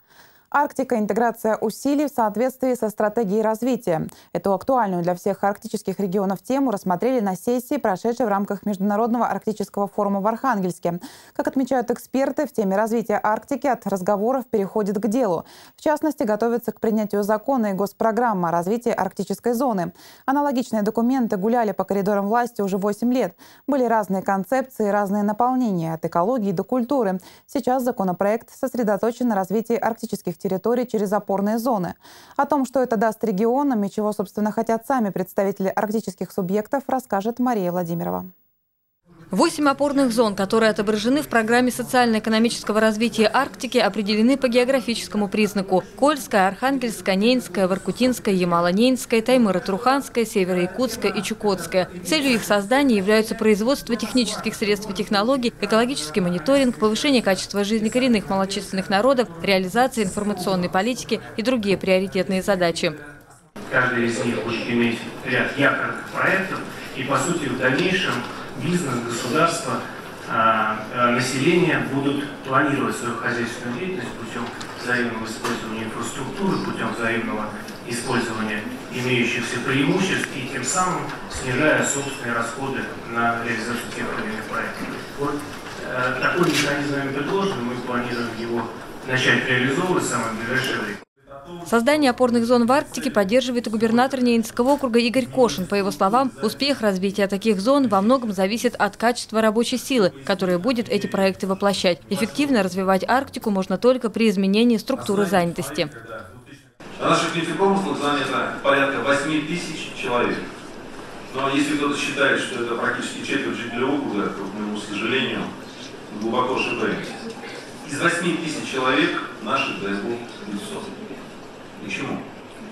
Арктика – интеграция усилий в соответствии со стратегией развития. Эту актуальную для всех арктических регионов тему рассмотрели на сессии, прошедшей в рамках Международного арктического форума в Архангельске. Как отмечают эксперты, в теме развития Арктики от разговоров переходит к делу. В частности, готовится к принятию закона и госпрограмма о развитии арктической зоны. Аналогичные документы гуляли по коридорам власти уже 8 лет. Были разные концепции, разные наполнения от экологии до культуры. Сейчас законопроект сосредоточен на развитии арктических территорий через опорные зоны. О том, что это даст регионам и чего, собственно, хотят сами представители арктических субъектов, расскажет Мария Владимирова. Восемь опорных зон, которые отображены в программе социально-экономического развития Арктики, определены по географическому признаку. Кольская, Архангельская, Ненская, Воркутинская, Ямало-Ненская, Таймыро-Труханская, Северо-Якутская и Чукотская. Целью их создания являются производство технических средств и технологий, экологический мониторинг, повышение качества жизни коренных малочисленных народов, реализация информационной политики и другие приоритетные задачи. Каждый из них будет иметь ряд якорных проектов, и, по сути, в дальнейшем бизнес, государство, а, а, население будут планировать свою хозяйственную деятельность путем взаимного использования инфраструктуры, путем взаимного использования имеющихся преимуществ и тем самым снижая собственные расходы на реализацию тех или иных проектов. Вот э, такой механизм предложен, мы планируем его начать реализовывать в самое ближайшее время. Создание опорных зон в Арктике поддерживает губернатор Ненецкого округа Игорь Кошин. По его словам, успех развития таких зон во многом зависит от качества рабочей силы, которая будет эти проекты воплощать. Эффективно развивать Арктику можно только при изменении структуры занятости. На наших нефтепромыслах занято порядка 8 тысяч человек. Но если кто-то считает, что это практически четверть жителей округа, то, к моему сожалению, глубоко ошибаемся. Из 8 тысяч человек наших, бог, 500. Почему?